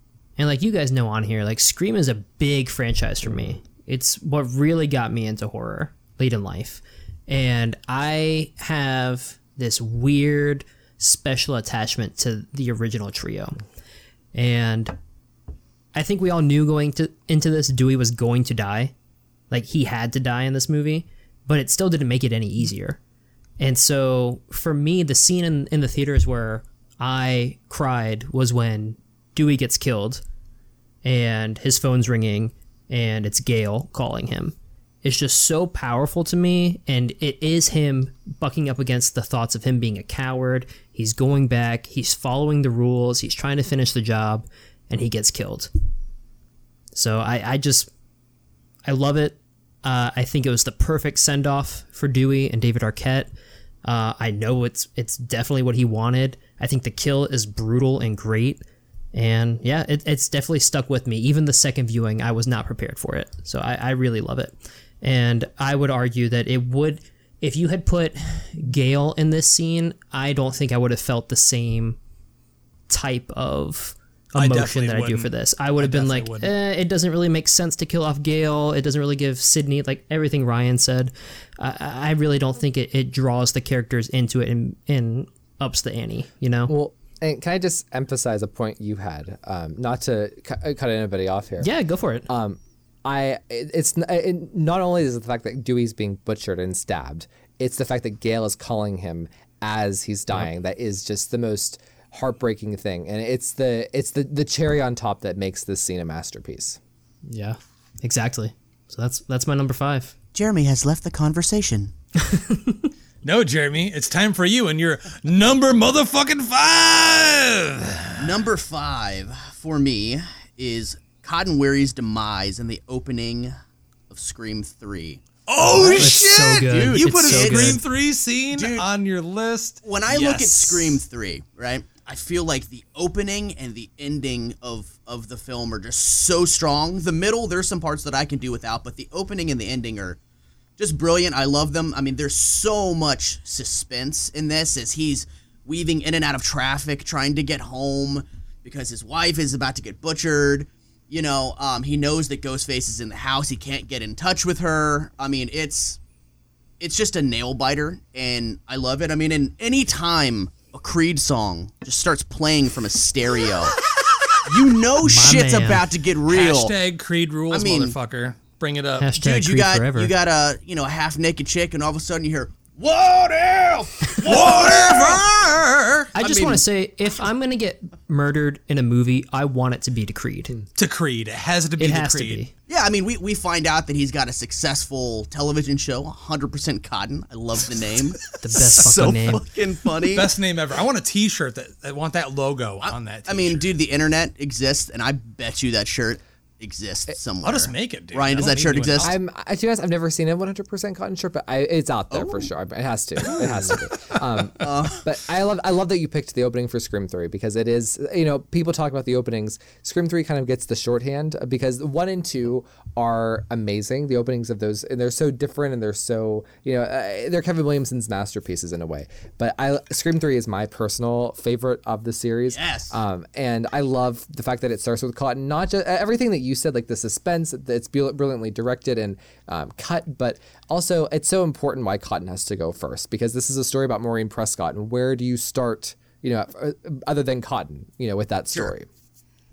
and like you guys know on here, like Scream is a big franchise for me. It's what really got me into horror late in life, and I have this weird special attachment to the original trio, and I think we all knew going to into this Dewey was going to die. Like he had to die in this movie, but it still didn't make it any easier. And so for me, the scene in, in the theaters where I cried was when Dewey gets killed and his phone's ringing and it's Gale calling him. It's just so powerful to me and it is him bucking up against the thoughts of him being a coward. He's going back, he's following the rules, he's trying to finish the job and he gets killed. So I, I just I love it. Uh, I think it was the perfect send off for Dewey and David Arquette. Uh, I know it's it's definitely what he wanted. I think the kill is brutal and great, and yeah, it, it's definitely stuck with me. Even the second viewing, I was not prepared for it, so I, I really love it. And I would argue that it would, if you had put Gale in this scene, I don't think I would have felt the same type of emotion definitely that I do wouldn't. for this. I would have been like, eh, it doesn't really make sense to kill off Gale. It doesn't really give Sidney like everything Ryan said. I, I really don't think it, it draws the characters into it and, and ups the ante. You know? Well, and can I just emphasize a point you had? Um, not to cu- cut anybody off here. yeah, go for it. Um, I it- it's it, not only is it the fact that Dewey's being butchered and stabbed, it's the fact that Gale is calling him as he's dying. That is just the most heartbreaking thing, and it's the it's the the cherry on top that makes this scene a masterpiece. yeah, exactly. So that's that's my number five. Jeremy has left the conversation. No, Jeremy, it's time for you and your number motherfucking five. Number five for me is Cotton Weary's demise in the opening of Scream 3. Oh It's shit, so good. dude! You It's put a so Scream good. Three scene Dude. on your list. When I look at Scream 3, right, I feel like the opening and the ending of, of the film are just so strong. The middle, there's some parts that I can do without, but the opening and the ending are just brilliant. I love them. I mean, there's so much suspense in this as he's weaving in and out of traffic, trying to get home because his wife is about to get butchered. You know, um, he knows that Ghostface is in the house. He can't get in touch with her. I mean, it's it's just a nail biter, and I love it. I mean, and any time a Creed song just starts playing from a stereo, you know shit's man. about to get real. Hashtag Creed rules, I mean- motherfucker. Bring it up. Hashtag Dude, you Creed got forever. you got a you know a half naked chick, and all of a sudden you hear what if whatever. I just mean, want to say, if I'm gonna get murdered in a movie, I want it to be to Creed. Hmm. to Creed. It has to be It the has to be. Yeah, I mean, we, we find out that he's got a successful television show, 100% Cotton. I love the name. The best so fucking name. fucking funny. Best name ever. I want a T-shirt that I want that logo on that. T-shirt. I mean, dude, the internet exists, and I bet you that shirt exists somewhere. I'll just make it, dude. Ryan, I does that shirt exist? I'm, I, to be honest, I've never seen a 100% cotton shirt, but I, it's out there for sure. It has to. It has to be. Um, but I love, I love that you picked the opening for Scream 3 because it is, you know, people talk about the openings. Scream 3 kind of gets the shorthand because one and two are amazing. The openings of those, and they're so different and they're so, you know, uh, they're Kevin Williamson's masterpieces in a way. But I, Scream 3 is my personal favorite of the series. Yes. Um, and I love the fact that it starts with Cotton. Not just everything that you said, like the suspense. that It's brilliantly directed and um, cut, but also it's so important why Cotton has to go first because this is a story about Maureen Prescott and where do you start? You know, uh, other than Cotton, you know, with that story.